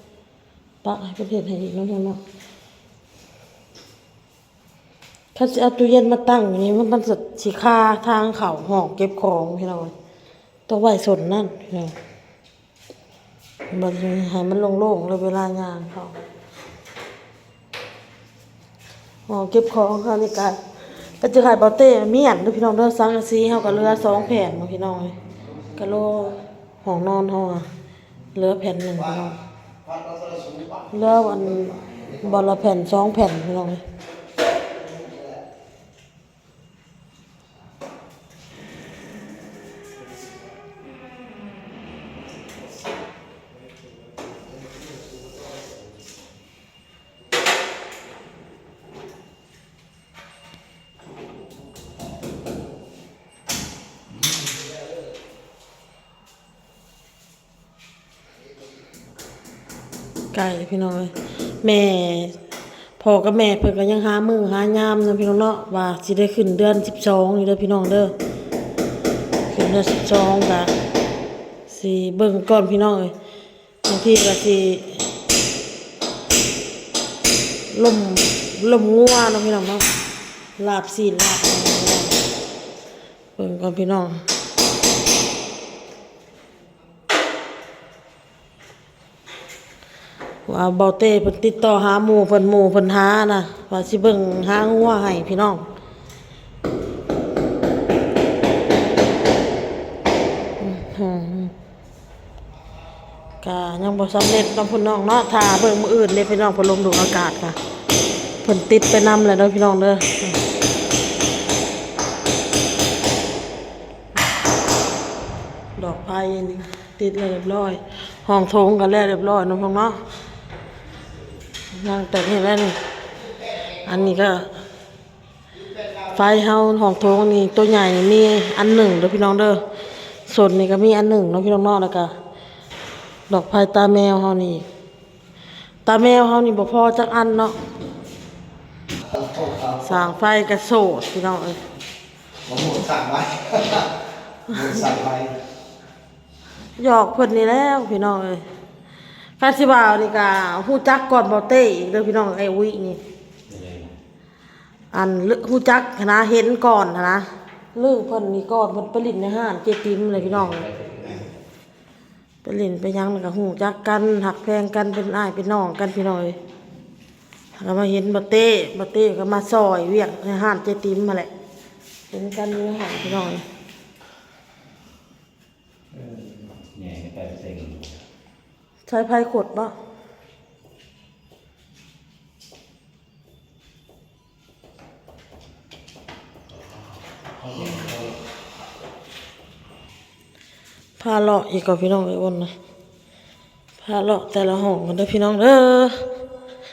ปักให้เพิ่นเฮ็ดให้อีกเนาะพี่น้องเนาะ ถ้าสิเอาตู้เย็นมาตั้งอย่างนี้มันมันสิสิคาทางเขาห้องเก็บของพี่น้องต้องไว้สนนั่นพี่น้องบัดนี้ให้มันโล่งๆเลยเวลางานเขาอ๋อเก็บของเขานี่กันก็จะขายเบาเต้เมียนด้อพี่น้องเด้อสังกะสีเฮาก็เหลือสองแผ่นเนาพี่น้องเอ้ยกะโลห้องนอนเฮาอเหลือแผ่นหนึ่งพี่น้องเหลือวันบอละแผ่นสองแผ่นพี่น้องเอ้ย ก่พี่น้องเอ้ยแม่พ่อกับแม่เพิ่นก็ยังหามือหายามนะพี่น้องเนาะว่าสิได้ขึ้นเดือน12นี่เด้อพี่น้องเด้อขึ้นเดือน12ก็สิเบิ่งก่อนพี่น้องเอ้ยบางทีก็สิลมลมงัวนะพี่น้องเนาะลาบซีลาบเนาะเบิ่งก่อนพี่น้อง ว่าเบาเต้เพิ่นติดต่อหาหมู่เพิ่นหมู่เพิ่นหาน่ะว่าสิเบิ่งหางัวให้พี่น้องก็ยังบ่สำเร็จกับพี่น้องเนาะถ้าเบิ่งมื้ออื่นเด้พี่น้องเพิ่นลมดูอากาศค่ะเพิ่นติดไปนำแล้วเด้อพี่น้องเด้อดอกไผ่นี่ติดแล้วเรียบร้อย ห้องโถงก็แล้วเรียบร้อยเนาะพ้องเนาะ นั่งแต่นี่แล้วนี่อันนี้ก็ ไฟเฮาห้องโถงนี่ตัวใหญ่นี่มีอันหนึ่งเด้อพี่น้องเด้อส่วนนี่ก็มีอันหนึ่งเนาะพี่น้องเนาะแล้วก็ดอกไผ่ตาแมวเฮานี่ตาแมวเฮานี่บ่พอจักอันเนาะสร้างไฟกระโสดพี่น้องเอ้ยผมหมุนสั่งไว้หมุนสั่งไว้หยอกเพิ่นนี่แล้วพี่น้องเอ้ย คาสิบ่าวนี่ก็ฮู้จักก่อนบ่เต้อีกเด้อพี่น้องไอ้วินี่ อันลึฮู้จักนะเห็นก่อนนะเรื่องเพิ่นนี่ก่อนเพิ่นไปลินในห้านเจติมเลยพี่น้องไปลินไปยังแล้วก็ฮู้จักกันหักแพงกันเป็นอ้ายเป็นน้องกันพี่น้องเอ้ยก็มาเห็นบ่เต้บ่เต้ก็มาซอยเวียกในห้านเจติมมาแหละเห็นกันอยู่ในห้านพี่น้องเอ้ย เนี่ยไปเซ็ง ใช้ไผขดบ่พาเลาะอีกกับพี่น้องไอ้อ้นนะพาเลาะแต่ละห้องกันด้พี่น้องเด้อ